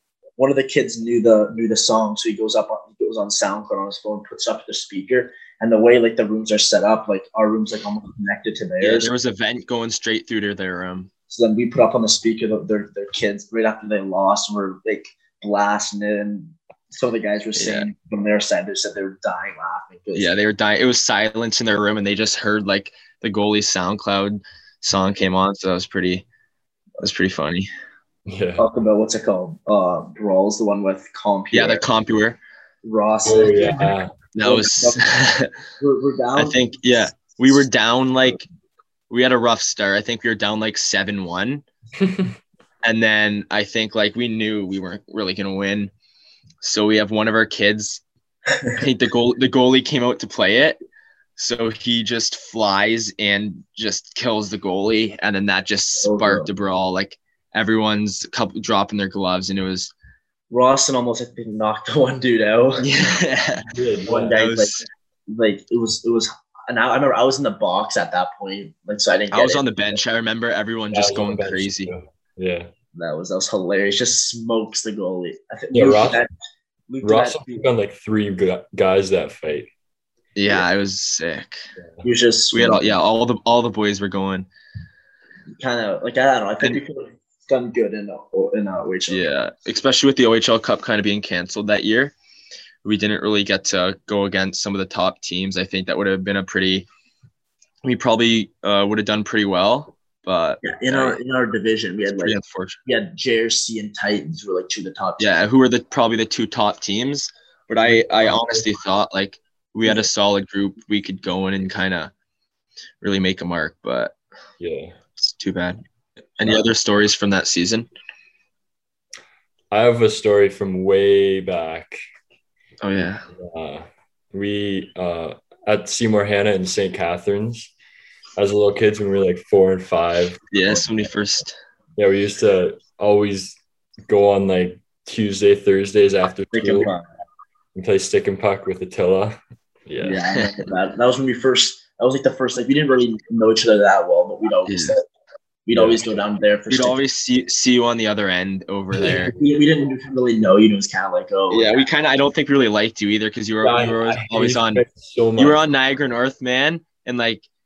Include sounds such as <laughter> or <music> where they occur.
one of the kids knew the knew the song, so he goes up on he goes on SoundCloud on his phone, puts up the speaker, and the way like the rooms are set up, like our rooms like almost connected to yeah, theirs. there was a vent going straight through to their um, room. So then we put up on the speaker the, their their kids right after they lost, and we're like blasting it. And some of the guys were saying from their side, they said they were dying laughing. 'cause Yeah, they were dying. It was silence in their room, and they just heard like the goalie SoundCloud song came on. So that was pretty. That was pretty funny. Yeah. talk about what's it called? Uh, Brawls, the one with Comp. Yeah, the compuer. Ross. Oh, yeah. That was. We're, we're down. I think yeah, we were down like we had a rough start. I think we were down like seven one, and then I think like we knew we weren't really gonna win. So we have one of our kids. I think the goal the goalie came out to play it, so he just flies and just kills the goalie, and then that just Oh, sparked a brawl. Like everyone's couple dropping their gloves, and it was Rawson almost I think knocked <laughs> the one dude out. yeah, Good, One yeah. guy that was, like like it was it was. And I, I remember I was in the box at that point, like so I didn't. Get I was it. on the bench. I remember everyone Yeah, just I was on going the bench, crazy. too. Yeah. That was that was hilarious. Just smokes the goalie. I think Yeah, Luke did Ross- that- Luke did that Ross took on like three gu- guys that fight. Yeah, I was sick. He was just We had all yeah, all the all the boys were going. kind of like I don't know. I think we could have done good in a, in uh, a which Yeah, especially with the OHL Cup kind of being canceled that year, we didn't really get to go against some of the top teams. I think that would have been a pretty. We probably uh, would have done pretty well, but Yeah, in our in our division we had like pretty unfortunate. we had JRC and Titans were like two of the top. Yeah, who were the probably the two top teams? But I I honestly thought like we had a solid group. We could go in and kind of really make a mark, but Yeah. it's too bad. Any other stories from that season? I have a story from way back. Oh yeah, Uh, we uh, at Seymour Hanna in St. Catharines as little kids when we were like four and five. yeah. Somebody first. Yeah, we used to always go on like Tuesday, Thursdays after Like, school uh, and play stick and puck with Attila. Yeah. yeah. I remember that. that was when we first. That was like the first. Like we didn't really know each other that well, but we'd always Yeah. we'd Yeah. always go down there for. You'd stick- always see see you on the other end <laughs> over there. we, we didn't really know. You know, it was kind of like oh Yeah, we kind of. I don't think we really liked you either because you were, Yeah, you were I- I hated always, always you on. guys so much. You were on Niagara North, man, and like